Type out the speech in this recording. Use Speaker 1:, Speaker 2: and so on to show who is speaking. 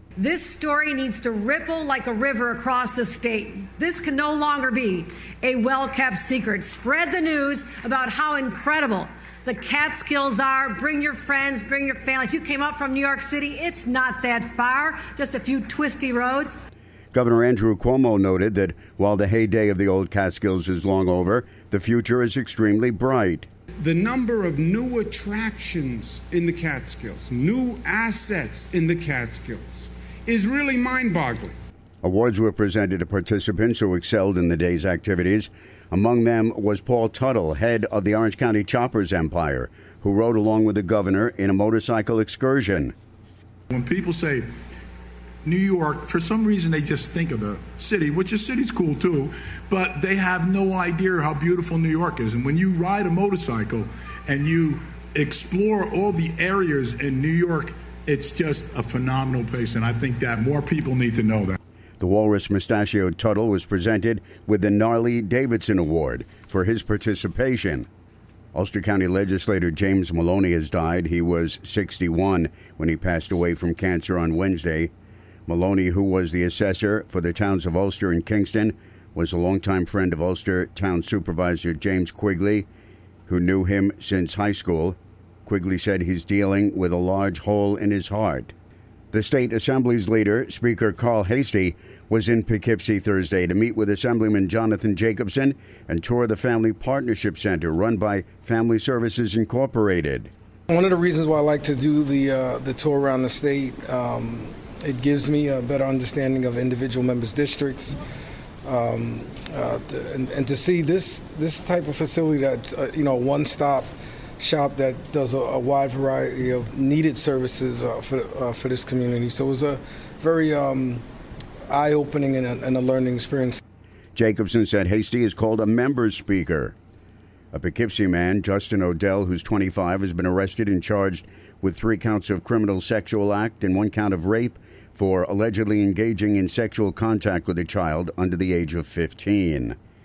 Speaker 1: This story needs to ripple like a river across the state. This can no longer be a well kept secret. Spread the news about how incredible the Catskills are. Bring your friends, bring your family. If you came up from New York City, it's not that far, just a few twisty roads.
Speaker 2: Governor Andrew Cuomo noted that while the heyday of the old Catskills is long over, the future is extremely bright.
Speaker 3: The number of new attractions in the Catskills, new assets in the Catskills, is really mind boggling.
Speaker 2: Awards were presented to participants who excelled in the day's activities. Among them was Paul Teutul, head of the Orange County Choppers Empire, who rode along with the governor in a motorcycle excursion.
Speaker 4: When people say New York, for some reason they just think of the city, which the city's cool too, but they have no idea how beautiful New York is. And when you ride a motorcycle and you explore all the areas in New York it's just a phenomenal place, and I think that more people need to know that.
Speaker 2: The Walrus Mustachioed Teutul was presented with the Gnarly Davidson Award for his participation. Ulster County legislator James Maloney has died. He was 61 when he passed away from cancer on Wednesday. Maloney, who was the assessor for the towns of Ulster and Kingston, was a longtime friend of Ulster Town Supervisor James Quigley, who knew him since high school. Quigley said he's dealing with a large hole in his heart. The state assembly's leader, Speaker Carl Heastie, was in Poughkeepsie Thursday to meet with Assemblyman Jonathan Jacobson and tour the Family Partnership Center run by Family Services Incorporated.
Speaker 5: One of the reasons why I like to do the uh, the tour around the state, um, it gives me a better understanding of individual members' districts, um, uh, and, and, to see this this type of facility that uh, you know one stop shop that does a, a wide variety of needed services uh, for, uh, for this community. So it was a very um, eye opening and, and a, learning experience.
Speaker 2: Jacobson said Heastie is called a member speaker. A Poughkeepsie man, Justin Odell, who's 25, has been arrested and charged with three counts of criminal sexual act and one count of rape for allegedly engaging in sexual contact with a child under the age of 15.